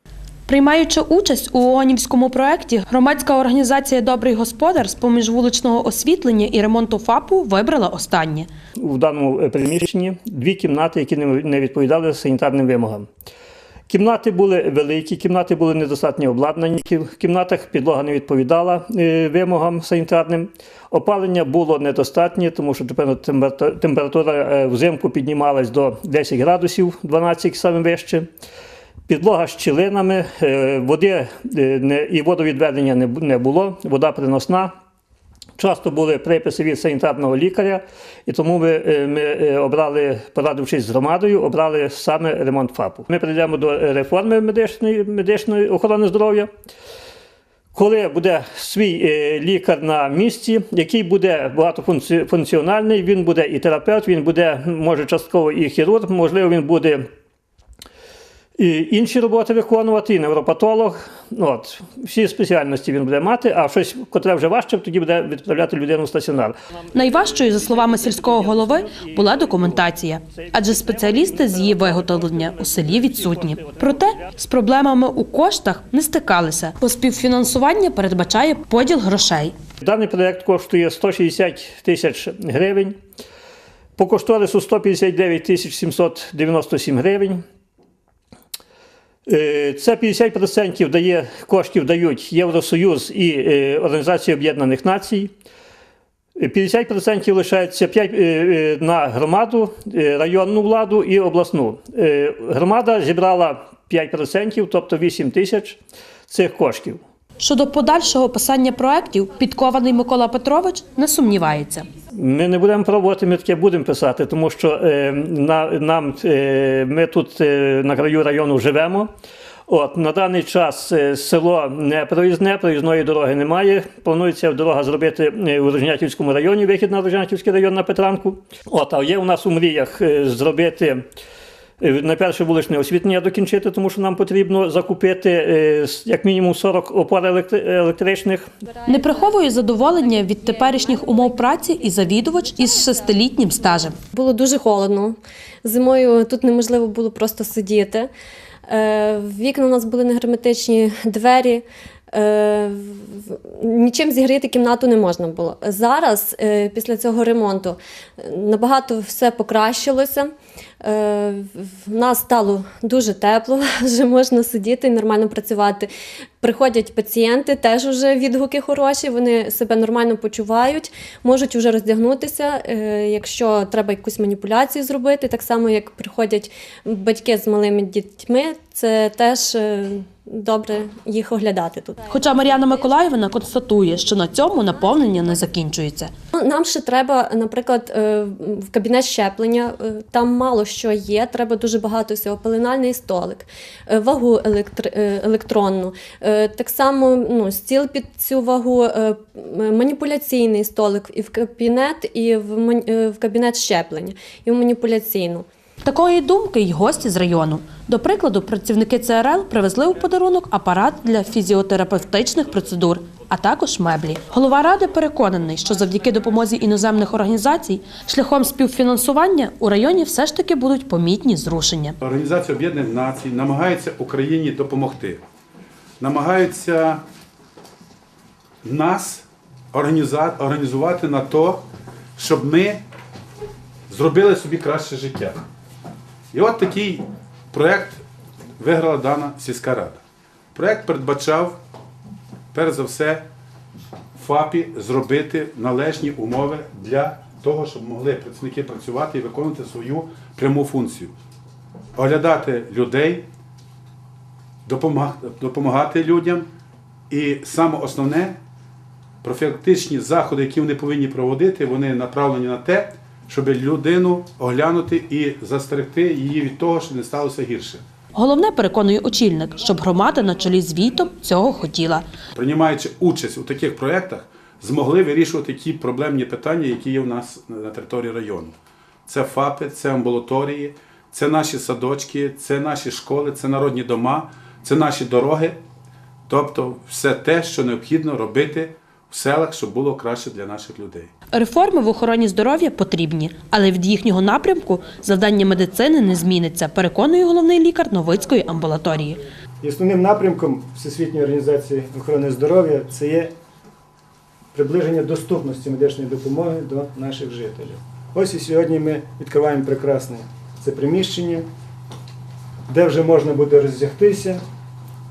Приймаючи участь у ООНівському проєкті, громадська організація Добрий господар з поміж вуличного освітлення і ремонту ФАПу вибрала останнє. в даному приміщенні дві кімнати, які не- не відповідали санітарним вимогам. Кімнати були великі, кімнати були недостатньо обладнані. В кімнатах підлога не відповідала е, вимогам санітарним. Опалення було недостатнє, тому що тепер температура е, взимку піднімалась до 10 градусів, 12 саме вище. Підлога з щілинами, е, води і водовідведення не було, вода приносна. Часто були приписи від санітарного лікаря, і тому ми, е, ми е, обрали, порадившись з громадою, обрали саме ремонт ФАПу. Ми прийдемо до реформи медичної, медичної охорони здоров'я. Коли буде свій е, лікар на місці, який буде багатофункціональний, він буде і терапевт, він буде, може, частково і хірург, можливо, він буде і інші роботи виконувати, і невропатолог. Ну, От, всі спеціальності він буде мати, а щось, котре вже важче, тоді буде відправляти людину в стаціонар. Найважчою, за словами сільського голови, була документація, адже спеціалісти з її виготовлення у селі відсутні. Проте з проблемами у коштах не стикалися, бо співфінансування передбачає поділ грошей. Даний проєкт коштує 160 тисяч гривень. По кошторису 159 тисяч 797 гривень. Е, Це 50% дає, коштів дають Євросоюз і е, Організація Об'єднаних Націй. Е, 50% лишається 5 е, на громаду, районну владу і обласну. Громада зібрала 5%, тобто 8 тисяч цих коштів. Щодо подальшого писання проєктів, підкований Микола Петрович не сумнівається. Ми не будемо пробувати, ми таке будемо писати, тому що е, на, нам, е, ми тут е, на краю району живемо. От, на даний час село не проїзне, проїзної дороги немає. Планується дорога зробити у Рожнятівському районі, вихід на Рожнятівський район на Петранку. От, а є у нас у мріях зробити найперше вуличне освітлення докінчити, тому що нам потрібно закупити е, як мінімум 40 опор електри- електричних. Не приховує задоволення від теперішніх умов праці і завідувач із шестилітнім стажем. Було дуже холодно. Зимою тут неможливо було просто сидіти. Е, Вікна у нас були негерметичні двері. Е, Нічим зігріти кімнату не можна було. Зараз, е, після цього ремонту, е, набагато все покращилося. Е, В нас стало дуже тепло, вже можна сидіти і нормально працювати. Приходять пацієнти, теж вже відгуки хороші, вони себе нормально почувають, можуть вже роздягнутися, якщо треба якусь маніпуляцію зробити. Так само, як приходять батьки з малими дітьми, це теж добре їх оглядати тут. Хоча Мар'яна Миколаївна констатує, що на цьому наповнення не закінчується. Ну, Нам ще треба, наприклад, е, в кабінет щеплення. е, Там мало що є. Треба дуже багато всього. Пеленальний столик, е, вагу електр- електронну. Так само ну, стіл під цю вагу, маніпуляційний столик і в кабінет, і в кабінет щеплення, і в маніпуляційну. Такої думки й гості з району. До прикладу, працівники ЦРЛ привезли у подарунок апарат для фізіотерапевтичних процедур, а також меблі. Голова ради переконаний, що завдяки допомозі іноземних організацій шляхом співфінансування у районі все ж таки будуть помітні зрушення. Організація Об'єднаних Націй намагається Україні допомогти. Намагаються нас організувати на то, щоб ми зробили собі краще життя. І от такий проєкт виграла дана сільська рада. Проєкт передбачав, перш за все, ФАПі зробити належні умови для того, щоб могли працівники працювати і виконувати свою пряму функцію. Оглядати людей, допомагати людям. І саме основне, профілактичні заходи, які вони повинні проводити, вони направлені на те, щоб людину оглянути і застерегти її від того, щоб не сталося гірше. Головне, переконує очільник, щоб громада на чолі з Війтом цього хотіла. Приймаючи участь у таких проєктах, змогли вирішувати ті проблемні питання, які є у нас на території району. Це ФАПи, це амбулаторії, це наші садочки, це наші школи, це народні дома, це наші дороги. Тобто все те, що необхідно робити в селах, щоб було краще для наших людей. Реформи в охороні здоров'я потрібні, але від їхнього напрямку завдання медицини не зміниться, переконує головний лікар Новицької амбулаторії. І основним напрямком Всесвітньої організації охорони здоров'я це є приближення доступності медичної допомоги до наших жителів. Ось і сьогодні ми відкриваємо прекрасне це приміщення, де вже можна буде роздягтися,